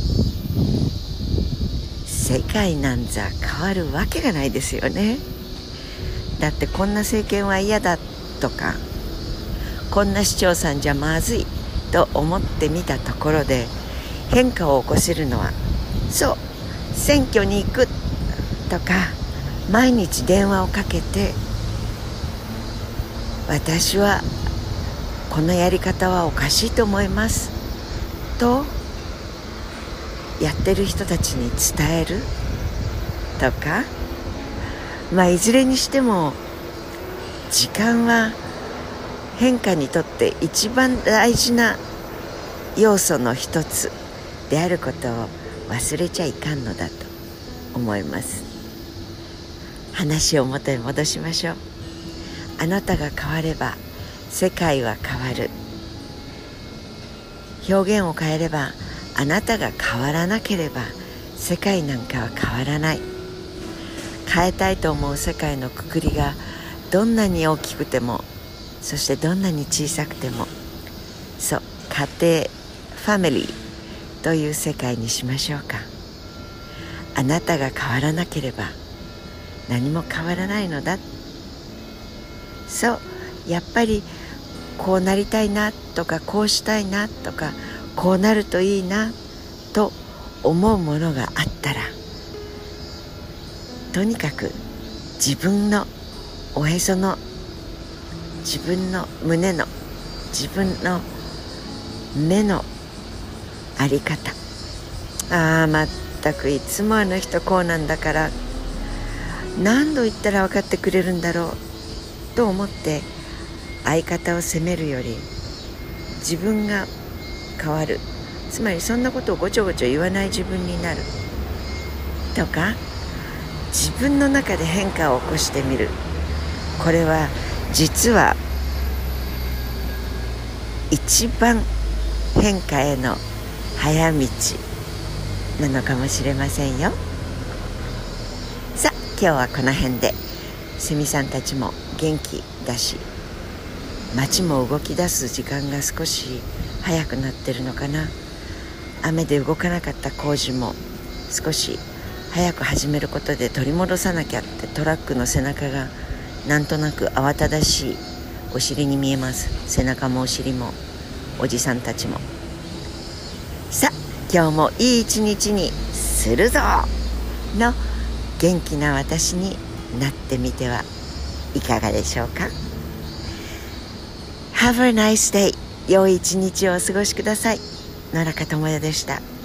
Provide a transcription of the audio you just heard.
世界なんざ変わるわけがないですよね。だってこんな政権は嫌だとかこんな市長さんじゃまずいと思ってみたところで変化を起こせるのはそう選挙に行くとか毎日電話をかけて私はこのやり方はおかしいと思いますとやってる人たちに伝える？とか？まあいずれにしても時間は変化にとって一番大事な要素の一つであることを忘れちゃいかんのだと思います。話を元に戻しましょう。あなたが変われば世界は変わる。表現を変えればあなたが変わらなければ世界なんかは変わらない。変えたいと思う世界のくくりがどんなに大きくてもそしてどんなに小さくてもそう家庭ファミリーという世界にしましょうか。あなたが変わらなければ何も変わらないのだ。そうやっぱりこうなりたいなとかこうしたいなとかこうなるといいなと思うものがあったらとにかく自分のおへその自分の胸の自分の目のあり方。ああまったくいつもあの人こうなんだから何度言ったら分かってくれるんだろうと思って相方を責めるより自分が変わる。つまりそんなことをごちょごちょ言わない自分になる。とか自分の中で変化を起こしてみる。これは実は一番変化への早道なのかもしれませんよ。さあ今日はこの辺で。セミさんたちも元気だし街も動き出す時間が少し早くなってるのかな。雨で動かなかった工事も少し早く始めることで取り戻さなきゃってトラックの背中がなんとなく慌ただしいお尻に見えます。背中もお尻もおじさんたちも。さあ今日もいい一日にするぞ。の元気な私になってみてはいかがでしょうか。Have a nice day. 良い一日をお過ごしください。野中智也でした。